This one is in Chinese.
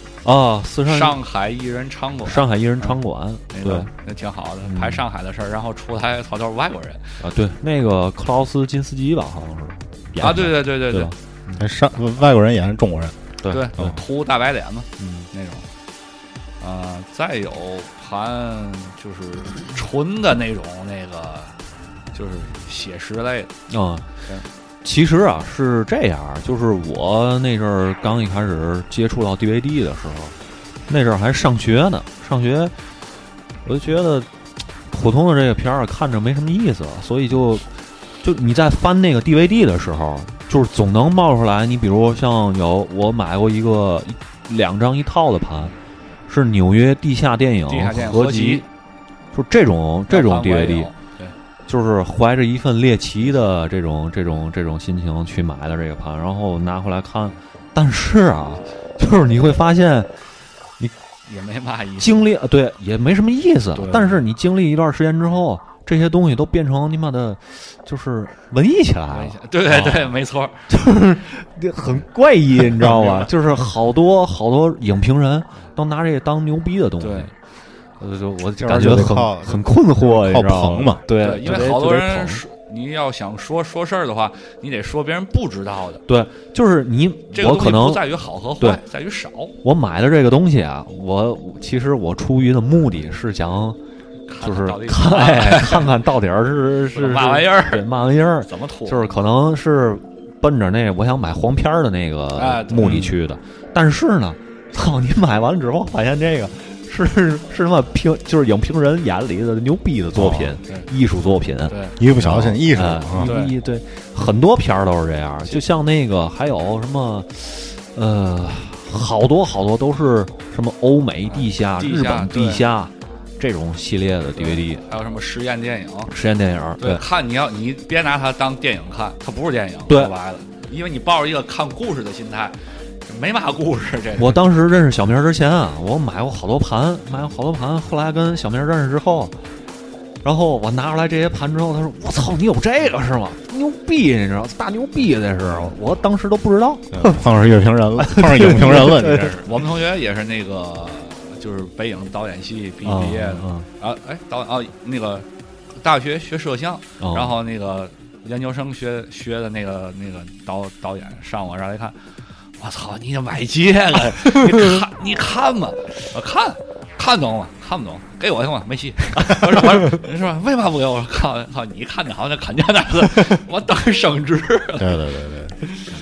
啊，四川上海艺人昌过，上海艺人场馆，那对个那挺好的嗯，拍上海的事儿，然后出来好像是外国人啊对，那个克劳斯金斯基吧，好像是演啊，的对对对对对对吧还上外国人演中国人，对对嗯，涂大白脸嘛嗯那种。啊、再有盘就是纯的那种那个，就是写实类的，啊对。其实啊是这样，就是我那阵儿刚一开始接触到 DVD 的时候，那阵儿还上学呢，上学我就觉得普通的这个片儿看着没什么意思，所以就就你在翻那个 DVD 的时候，就是总能冒出来，你比如像有我买过一个两张一套的盘，是纽约地下电影地下电影合合集，就这种这种那盘我也 DVD，有对，就是怀着一份猎奇的这种这种这种心情去买的这个盘，然后拿回来看。但是啊， 就是你会发现也没嘛意思。经历呃对也没什么意思对，但是你经历一段时间之后，这些东西都变成你妈的，就是文艺起来了，啊对对对，没错儿，很怪异，你知道吧？就是好多好多影评人都拿这个当牛逼的东西对。呃，就我这玩意感儿觉就得很靠很困惑，你靠知道捧吗嘛？对对，因就得为好多就得捧人说你要想说说事儿的话，你得说别人不知道的。对，就是你这，个我东可西不能在于好和坏对，在于少。我买的这个东西啊，我其实我出于的目的是想，就是到底看、哎、看看到底儿是是嘛玩意儿对嘛玩意儿，怎么吐？就是可能是奔着那我想买黄片儿的那哎个对目的去的。但是呢， 操，你买完了之后发现这个是是他妈评，就是影评人眼里的牛逼的作品，艺术作品。哦对一个不小心意识了啊，啊，嗯对一对，很多片儿都是这样儿，就像那个还有什么，呃，好多好多都是什么欧美地下、嗯地日下本对地下这种系列的 DVD 还有什么实验电影？实验电影儿，对看你要你别拿它当电影看，它不是电影。对说白了，因为你抱着一个看故事的心态，没嘛故事。这个我当时认识小明儿之前啊，我买过好多盘，买过好多盘。后来跟小明儿认识之后，然后我拿出来这些盘之后，他说：“我操，你有这个是吗？牛逼，你知道，大牛逼这是，我当时都不知道，碰上乐评人 了，碰上影评人了，你这是。我们同学也是那个，就是北影导演系毕毕啊业的，然后哎，导演哦，那个大学学摄像，哦然后那个研究生学学的那个那个导导演上我这儿来看，我操，你就买这个，你看你看吧，我看看懂吗？看不懂，给我行吗？没戏。 我说我说是吧？为嘛不给我？ 我说靠靠，你看的好像看见那是，我当时升职。对对对对，